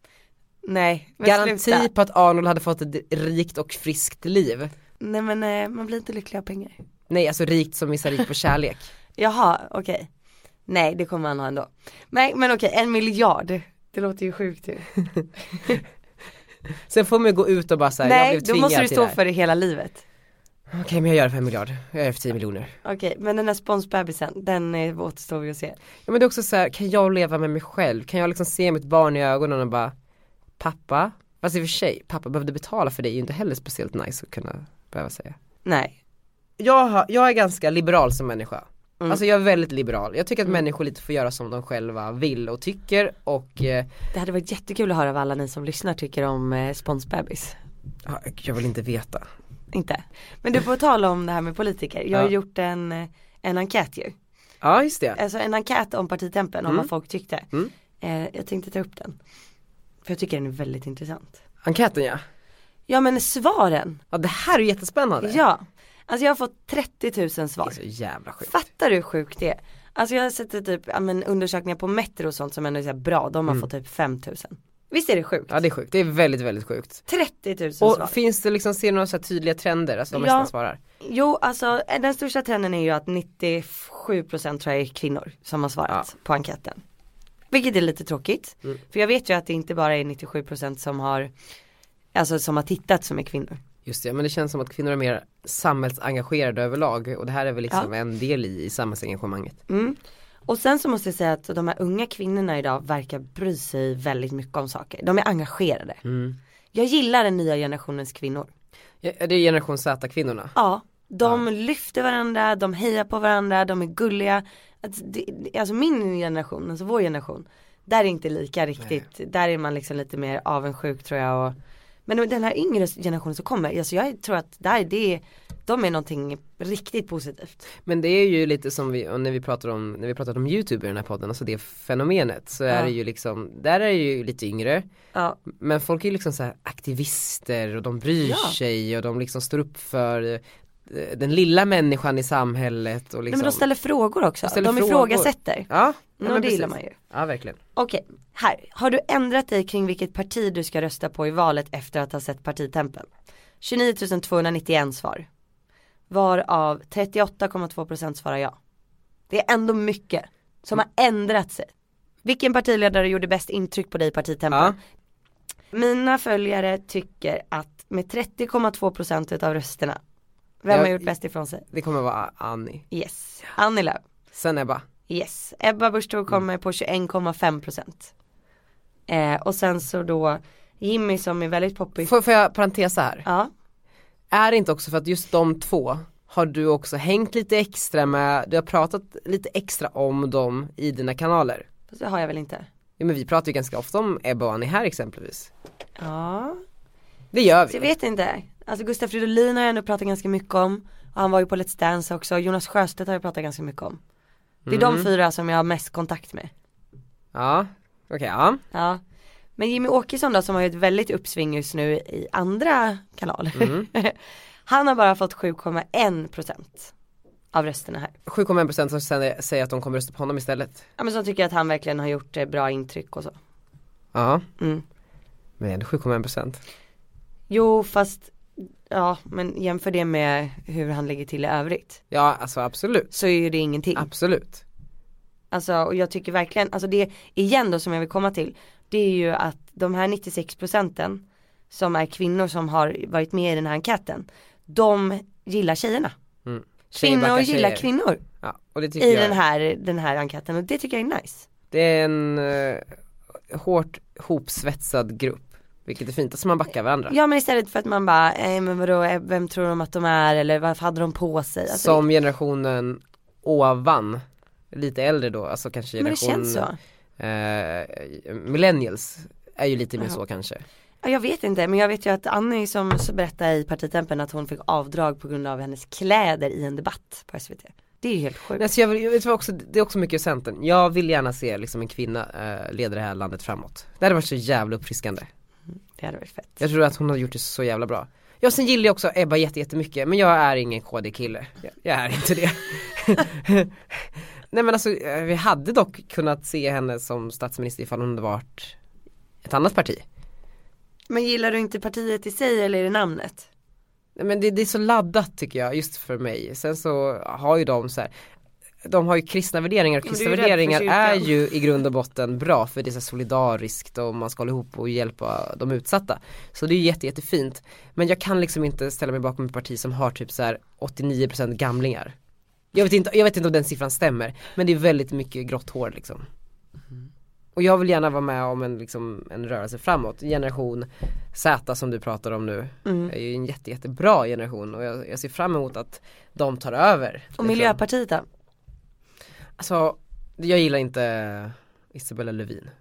Nej. Men Garanti sluta. på att Arnold hade fått ett rikt och friskt liv. Nej men eh, man blir inte lycklig av pengar. Nej alltså rikt som är så rikt på kärlek. Jaha okej. Nej det kommer han ha ändå. Nej men okej en miljard. Det låter ju sjukt ju. Sen får man ju gå ut och bara säga jag Nej blev då tvingad måste du till stå det här. för det hela livet. Okej men jag gör det för en miljard, jag gör det för 10 miljoner. Okej men den här sponsbebisen den eh, återstår vi att se. Ja, men det är också så här, kan jag leva med mig själv? Kan jag liksom se mitt barn i ögonen och bara pappa, fast i och för sig, pappa behövde betala för det är ju inte heller speciellt nice att kunna behöva säga. Nej. jag, har, jag är ganska liberal som människa. Mm. Alltså jag är väldigt liberal. Jag tycker att människor lite får göra som de själva vill och tycker och eh, Det hade varit jättekul att höra vad alla ni som lyssnar tycker om eh, sponsbebis. ja, jag vill inte veta. Inte. Men du får tala om det här med politiker. Jag har Ja. gjort en, eh, en enkät ju. Ja just det. Alltså en enkät om partitempen om Mm. vad folk tyckte. Eh, jag tänkte ta upp den. För jag tycker den är väldigt intressant. Enkäten ja. Ja men svaren. Ja det här är ju jättespännande. Ja. Alltså jag har fått 30 000 Det svar. är så jävla sjukt. Fattar du hur sjukt det är? Alltså jag har sett det typ, ja, men undersökningar på Metro och sånt som ändå är så här bra. De har fått typ 5 000. Visst är det sjukt? Mm. Ja det är sjukt, det är väldigt väldigt sjukt. 30 000 svar. Och finns det liksom, ser du några så här tydliga trender, alltså de Ja. mesta svarar? Jo alltså den största trenden är ju att 97% tror jag är kvinnor som har svarat på enkäten. Vilket är lite tråkigt. Mm. För jag vet ju att det inte bara är 97% som har Alltså som har tittat som är kvinnor. Just det, men det känns som att kvinnor är mer samhällsengagerade överlag och det här är väl liksom en del i, i samhällsengagemanget. Mm. Och sen så måste jag säga att de här unga kvinnorna idag verkar bry sig väldigt mycket om saker. De är engagerade. Mm. Jag gillar den nya generationens kvinnor. Ja, det är generation Z-kvinnorna. Ja, de lyfter varandra, de hejar på varandra, de är gulliga. Alltså, det, alltså min generation, alltså vår generation, där är det inte lika riktigt. Där är man liksom lite mer avundsjuk tror jag och Men den här yngre generationen som kommer, alltså jag tror att där, det är, de är någonting riktigt positivt. Men det är ju lite som vi, och när vi pratar om, när vi pratat om YouTube i den här podden, alltså det fenomenet så är Ja. det ju liksom, där är det ju lite yngre Ja, Men folk är ju liksom så här aktivister och de bryr Ja. sig och de liksom står upp för eh, den lilla människan i samhället och Nej, liksom men de ställer frågor också, ställer de frågor. ifrågasätter. Ja, Ja, ja, det men gillar man precis. ju. Ja verkligen Okej, här. Har du ändrat dig kring vilket parti du ska rösta på i valet efter att ha sett partitempen? 29 291 svar. Varav 38,2% svarar ja. Det är ändå mycket som har ändrat sig. Vilken partiledare gjorde bäst intryck på dig i partitempen? Ja, Mina följare tycker att med 30,2% utav rösterna, vem Jag- har gjort bäst ifrån sig? det kommer vara Annie Yes, Annie Lööf. Sen är bara, Yes, Ebba Busch Thor kommer på 21,5% eh, Och sen så då Jimmy som är väldigt poppig får, får jag parentesa här? Ja, Är det inte också för att just de två har du också hängt lite extra med, du har pratat lite extra om dem i dina kanaler? fast det har jag väl inte Ja men vi pratar ju ganska ofta om Ebba och Annie här exempelvis Ja, Det gör så jag vi vet inte Alltså Gustaf Fridolin har jag ändå pratat ganska mycket om och han var ju på Let's Dance också, Jonas Sjöstedt har jag pratat ganska mycket om Det är de fyra som jag har mest kontakt med Ja, okej ja Ja Men Jimmy Åkesson då som har ju ett väldigt uppsving just nu i andra kanaler Han har bara fått 7,1% av rösterna här 7,1% som sen säger att de kommer rösta på honom istället Ja men som tycker att han verkligen har gjort eh, bra intryck och så. Ja Mm. Men ändå 7,1 procent. Jo fast, ja men jämför det med hur han ligger till i övrigt. Ja alltså absolut. Så är ju det ingenting. Absolut. Alltså och jag tycker verkligen, alltså det igen då som jag vill komma till. Det är ju att de här 96 procenten som är kvinnor som har varit med i den här enkäten. De gillar tjejerna. Mm. Tjejer Kvinnor backar gillar tjejer. kvinnor Ja, och det tycker i jag. den här, den här enkäten och det tycker jag är nice. Det är en eh, hårt hopsvetsad grupp. Vilket är fint, alltså man backar varandra. Ja men istället för att man bara, eh, men vadå, eh, vem tror de att de är eller vad hade de på sig? Alltså, det- Som generationen ovan, lite äldre då, alltså kanske men det generation känns så. eh, millennials är ju lite mer så kanske. Ja, Jag vet inte men jag vet ju att Annie som så berättade i partitempen att hon fick avdrag på grund av hennes kläder i en debatt på SVT. Det är ju helt sjukt. Nej, så jag, vill, jag vet vad också, det är också mycket Centern. Jag vill gärna se liksom en kvinna eh, leda det här landet framåt. Det hade varit så jävla uppfriskande. Det hade varit fett. Jag tror att hon har gjort det så jävla bra. Ja sen gillar jag också Ebba jätte- jättemycket men jag är ingen KD-kille. Jag- Jag är inte det. Nej men alltså eh, vi hade dock kunnat se henne som statsminister ifall hon hade varit ett annat parti. Men gillar du inte partiet i sig eller är det namnet? Nej, Men det, det är så laddat tycker jag just för mig. Sen så har ju de så här de har ju kristna värderingar och Ja, men du kristna är ju rädd för värderingar är kyrkan. ju i grund och botten bra för det är så här solidariskt och man ska hålla ihop och hjälpa de utsatta. Så det är ju jätte, jättefint. Men jag kan liksom inte ställa mig bakom ett parti som har typ så här 89% gamlingar. Jag vet, inte, jag vet inte om den siffran stämmer men det är väldigt mycket grått hår liksom. Mhm. Och jag vill gärna vara med om en, liksom, en rörelse framåt. Generation Z som du pratar om nu Mm. är ju en jätte, jättebra generation och jag, jag ser fram emot att de tar över. Och liksom. Miljöpartiet då? Alltså, jag gillar inte Isabella Lövin.